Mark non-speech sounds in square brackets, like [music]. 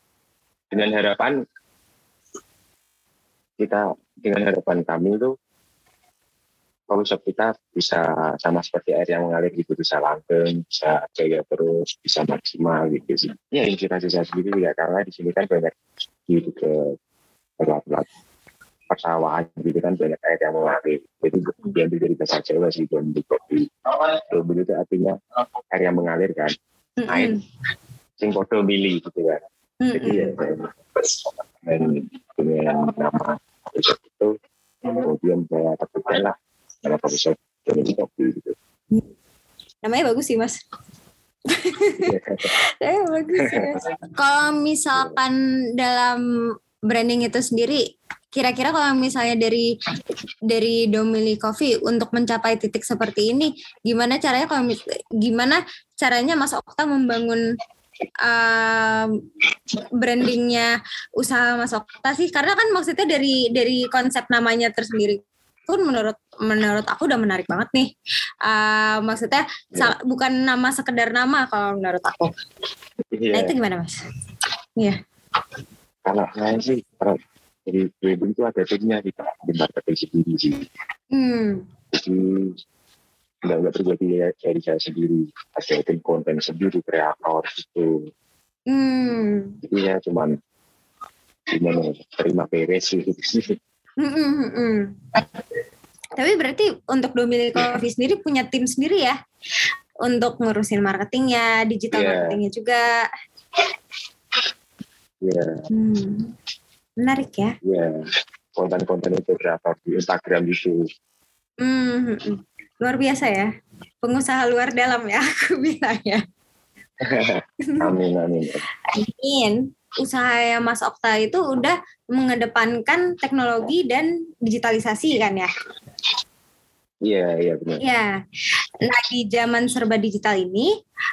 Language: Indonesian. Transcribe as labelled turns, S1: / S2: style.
S1: Dengan harapan kita, dengan harapan kami itu konsep kita bisa sama seperti air yang mengalir gitu bisa langgeng, bisa jaya terus, bisa maksimal gitu sih. Ya inspirasi saya sendiri ya karena di sini kan banyak gitu ke tempat-tempat persawahan gitu kan banyak air yang mengalir. Jadi diambil dari bahasa Jawa sih dombi kopi. Dombi itu artinya air yang mengalir kan, air. Sing podo mili gitu kan. Jadi ya saya dan dengan nama itu kemudian saya temukan lah nama shop dombi kopi gitu.
S2: Namanya bagus sih mas. [laughs] Eh bagus mas. Kalau misalkan dalam branding itu sendiri, kira-kira kalau misalnya dari dari Domili Coffee untuk mencapai titik seperti ini, gimana caranya kalau gimana caranya Mas Okta membangun um, brandingnya usaha Mas Okta sih? Karena kan maksudnya dari dari konsep namanya tersendiri pun menurut menurut aku udah menarik banget nih. Uh, maksudnya sa- bukan nama sekedar nama kalau menurut aku.
S1: Iya.
S2: Nah itu gimana mas? Iya.
S1: kalau saya sih dari branding itu ada timnya di di marketing sendiri sih
S2: Hmm.
S1: jadi nggak nggak terjadi dari saya sendiri ada tim konten sendiri kreator gitu
S2: Hmm.
S1: jadi ya cuman ya, terima beres gitu sih [laughs]
S2: Hmm. Tapi berarti untuk Domili Coffee sendiri punya tim sendiri ya? Untuk ngurusin marketingnya, digital
S1: Iya.
S2: marketingnya juga.
S1: ya
S2: Hmm. Menarik ya.
S1: ya konten-konten itu kreator di Instagram
S2: hmm, hmm. Luar biasa ya. Pengusaha luar dalam ya aku bilang ya. [laughs]
S1: amin amin
S2: Amin. Usaha Mas Okta itu udah mengedepankan teknologi dan digitalisasi kan ya?
S1: iya iya benar
S2: Ya, nah di zaman serba digital ini,